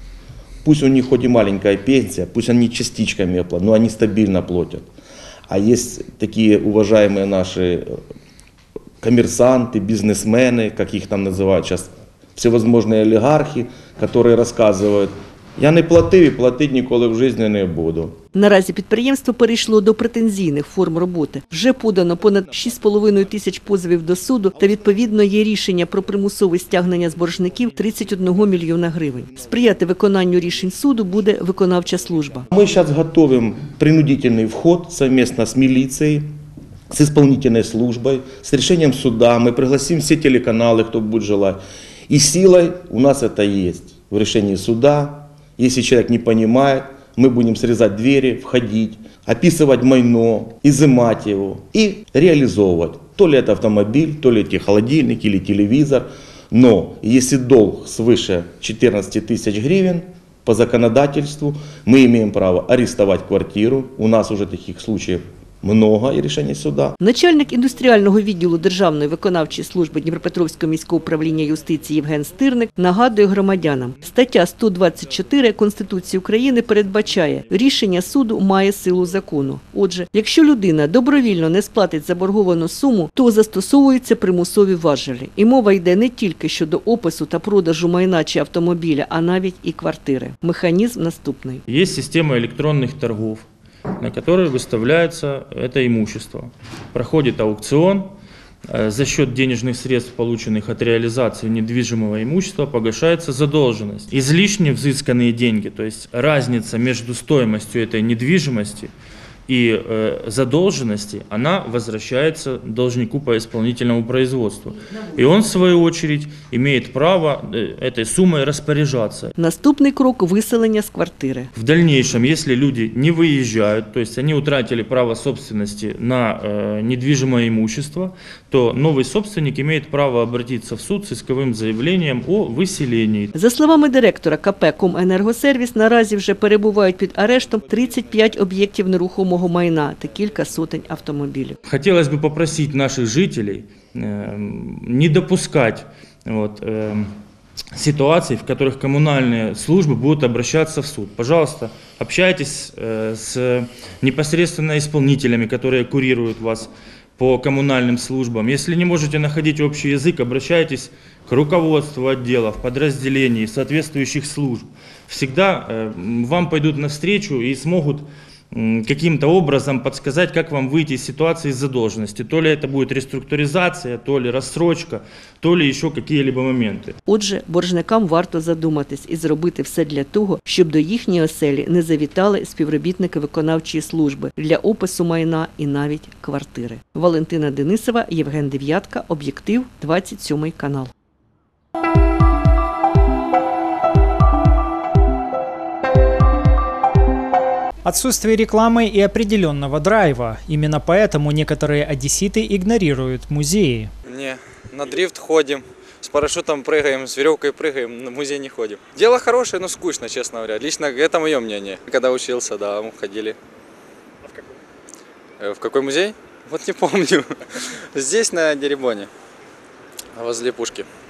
Пусть у них хоть и маленькая пенсия, пусть они частичками платят, но они стабильно платят. А есть такие уважаемые наши э, коммерсанты, бизнесмены, как их там называют сейчас, всевозможные олигархи, которые рассказывают – я не платив і платити ніколи в житті не буду. Наразі підприємство перейшло до претензійних форм роботи. Вже подано понад 6,5 тисяч позовів до суду, та відповідно є рішення про примусове стягнення з боржників 31 мільйона гривень. Сприяти виконанню рішень суду буде виконавча служба. Ми зараз готуємо принудительний вход совместно з міліцією. С исполнительной службою, з рішенням суда, Ми пригласимо всі телеканали, хто буде жила і силой у нас это є в рішенні суда. Если человек не понимает, мы будем срезать двери, входить, описывать майно, изымать его и реализовывать. То ли это автомобиль, то ли это холодильник или телевизор. Но если долг свыше 14 тысяч гривен, по законодательству мы имеем право арестовать квартиру. У нас уже таких случаев много и решений суда. Начальник індустріального відділу Державної виконавчої служби Дніпропетровського міського управління юстиції Євген Стирник нагадує громадянам. Стаття 124 Конституції України передбачає, рішення суду має силу закону. Отже, якщо людина добровільно не сплатить заборговану суму, то застосовуються примусові важелі. І мова йде не тільки щодо опису та продажу майна чи автомобіля, а навіть і квартири. Механізм наступний. Есть система электронных торгов, на которой выставляется это имущество. Проходит аукцион, э, за счет денежных средств, полученных от реализации недвижимого имущества, погашается задолженность. Излишне взысканные деньги, то есть разница между стоимостью этой недвижимости и э, задолженности, она возвращается должнику по исполнительному производству. И он, в свою очередь, имеет право э, этой суммой распоряжаться. Наступный крок – выселение с квартиры. В дальнейшем, если люди не выезжают, то есть они утратили право собственности на э, недвижимое имущество, то новый собственник имеет право обратиться в суд с исковым заявлением о выселении. За словами директора КП «Коменергосервіс», наразі вже перебувають під арештом 35 об'єктів нерухомого майна та кілька сотень автомобілів. Хотілося б попросити наших жителів э, не допускати э, ситуацій, в яких комунальні служби будуть обращаться в суд. Пожалуйста, общайтесь э, з непосредственно исполнителями, которые курируют вас по коммунальным службам. Если не можете находить общий язык, обращайтесь к руководству отдела, отделов, подразделений, соответствующих служб. Всегда э, вам пойдут навстречу и смогут каким-то образом подсказать, как вам выйти из ситуации задолженности. То ли это будет реструктуризація, то ли розсрочка, то ли ще какие-либо моменти. Отже, боржникам варто задуматись і зробити все для того, щоб до їхньої оселі не завітали співробітники виконавчої служби для опису майна і навіть квартири. Валентина Денисова, Євген Дев'ятка, об'єктив 27 канал. Отсутствие рекламы и определенного драйва. Именно поэтому некоторые одесситы игнорируют музеи. Не, на дрифт ходим, с парашютом прыгаем, с веревкой прыгаем, на музей не ходим. Дело хорошее, но скучно, честно говоря. Лично это мое мнение. Когда учился, да, мы ходили. А в какой? В какой музей? Вот не помню. Здесь, на Деребоне, возле пушки.